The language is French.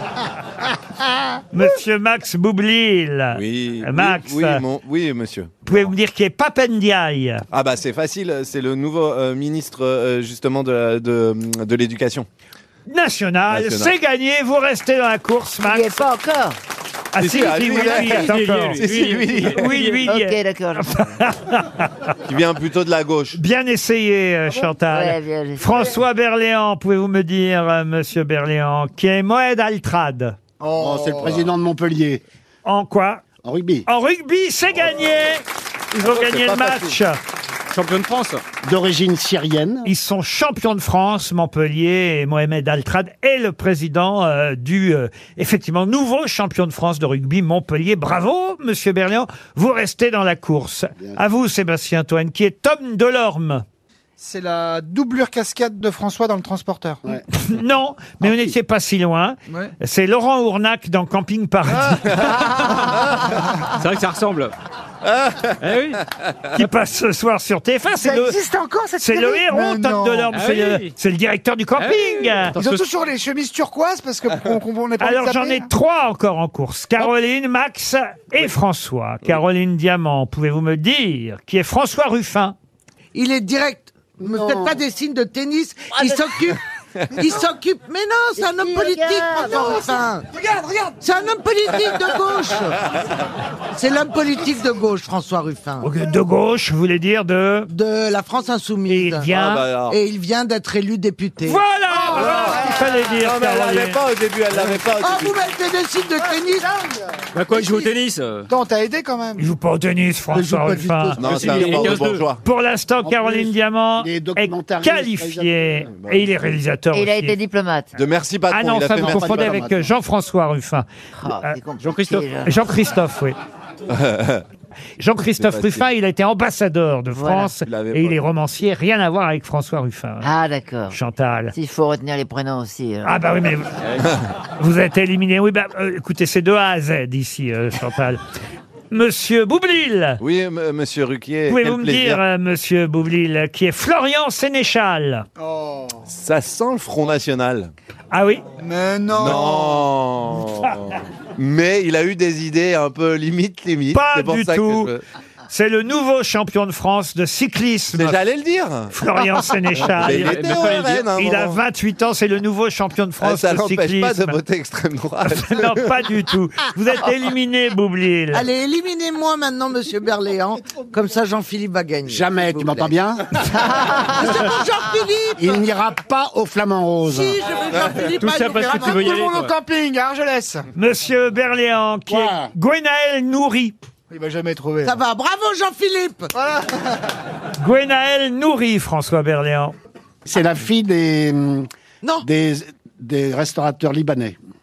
Ah. Monsieur Max Boublil. Oui, Max. Oui, mon- oui, monsieur. Pouvez-vous me dire qui est Papendiaï Ah bah c'est facile, c'est le nouveau euh, ministre euh, justement de, la- de, de l'éducation. National, National. c'est gagné, vous restez dans la course, Max. Il est pas encore. Ah Si, si, si, ah, si, lui, oui, il est- oui, attends lui, il est, encore. lui. Si, si, lui, il est. Oui, lui, il Ok, est. d'accord. Qui vient plutôt de la gauche. Bien essayé, euh, Chantal. Ah Ouais, bien essayé. François Berléand, pouvez-vous me dire, euh, monsieur Berléand, qui est Moed Altrad Oh, c'est le président de Montpellier. En quoi En rugby. Ah En rugby, c'est gagné Ils ont gagné le match Champion de France. D'origine syrienne. Ils sont champions de France, Montpellier, et Mohamed Altrad est le président euh, du, euh, effectivement, nouveau champion de France de rugby, Montpellier. Bravo, monsieur Berléand, vous restez dans la course. À vous, Sébastien Toine, qui est Tom Delorme. C'est la doublure cascade de François dans le transporteur. non, mais on n'était pas si loin. Ouais. C'est Laurent Ournac dans Camping Paradis. C'est vrai que ça ressemble. eh oui. qui passe ce soir sur TF1. C'est Ça le, existe hein, encore, cette C'est le série héros, Mais Tom non. Delorme. Ah c'est, le, oui. c'est le directeur du camping. Ils ont toujours les chemises turquoises parce que on, on n'est pas Alors j'en hein. ai trois encore en course. Caroline, Max et François. Caroline Diamant, pouvez-vous me dire qui est François Ruffin Il est direct. Ne me faites pas des signes de tennis. il s'occupe. Il s'occupe. Mais non, c'est un homme politique, François Ruffin. Regarde, regarde. C'est un homme politique de gauche. C'est l'homme politique de gauche, François Ruffin. De gauche, vous voulez dire de De la France insoumise. Et il vient- Ah, bah alors. Et il vient d'être élu député. Ah, Voilà. voilà ce qu'il fallait dire. Non mais elle Caroline. l'avait pas au début, elle l'avait pas au Oh, début. vous mettez des signes de tennis. Bah quoi, il joue au tennis. euh. Attends, t'as aidé quand même. Il joue pas au tennis, François pas du tout. Ruffin. Non, c'est un Il est sport de 15-2. bourgeois. Pour l'instant, En Caroline plus, Diamant il est est, documentariste, qualifiée réalisateur. et il est réalisateur Et il a aussi. été diplomate. De merci patron, Ah non, il a ça fait vous merci confondez patron. avec euh, Jean-François Ruffin. Euh, Jean-Christophe. là. Jean-Christophe, oui. Jean-Christophe C'est facile. Ruffin, il a été ambassadeur de Voilà. France Il l'avait et il pas. est romancier, rien à voir avec François Ruffin. Ah, d'accord. Chantal. S'il faut retenir les prénoms aussi. hein. alors. Ah bah oui, mais vous- vous êtes éliminé. Oui, bah euh, écoutez, c'est de A à Z ici, euh, Chantal. Monsieur Boublil, Oui, m- monsieur Ruquier. pouvez-vous quel me plaisir. dire, euh, monsieur Boublil, qui est Florian Sénéchal Ça sent le Front National. Ah oui Mais non. Non. Mais il a eu des idées un peu limite, limite. Pas c'est pour du ça que tout. je- C'est le nouveau champion de France de cyclisme. J'allais le dire. Florian Sénéchal. Mais il était au RN, à un Il a moment. 28 ans, c'est le nouveau champion de France ça de l'empêche pas cyclisme. de voter extrême droite. non, pas du tout. Vous êtes éliminé, Boublil. Allez, éliminez-moi maintenant, monsieur Berléand. Comme ça, Jean-Philippe va gagner. Jamais, tu m'entends bien C'est pas Jean-Philippe Il n'ira pas au Flamand Rose. Si, je veux Jean-Philippe Tout ça aller parce que faire tu un veux y tour aller, au hein, quoi. camping à Argelès. Monsieur Berléand, qui Quoi est Gwenaël Nourri. Il va jamais trouver. Ça va, Ah, bravo Jean-Philippe Gwenaël Nourri, François Berléand. C'est la fille des, hum, des, des restaurateurs libanais.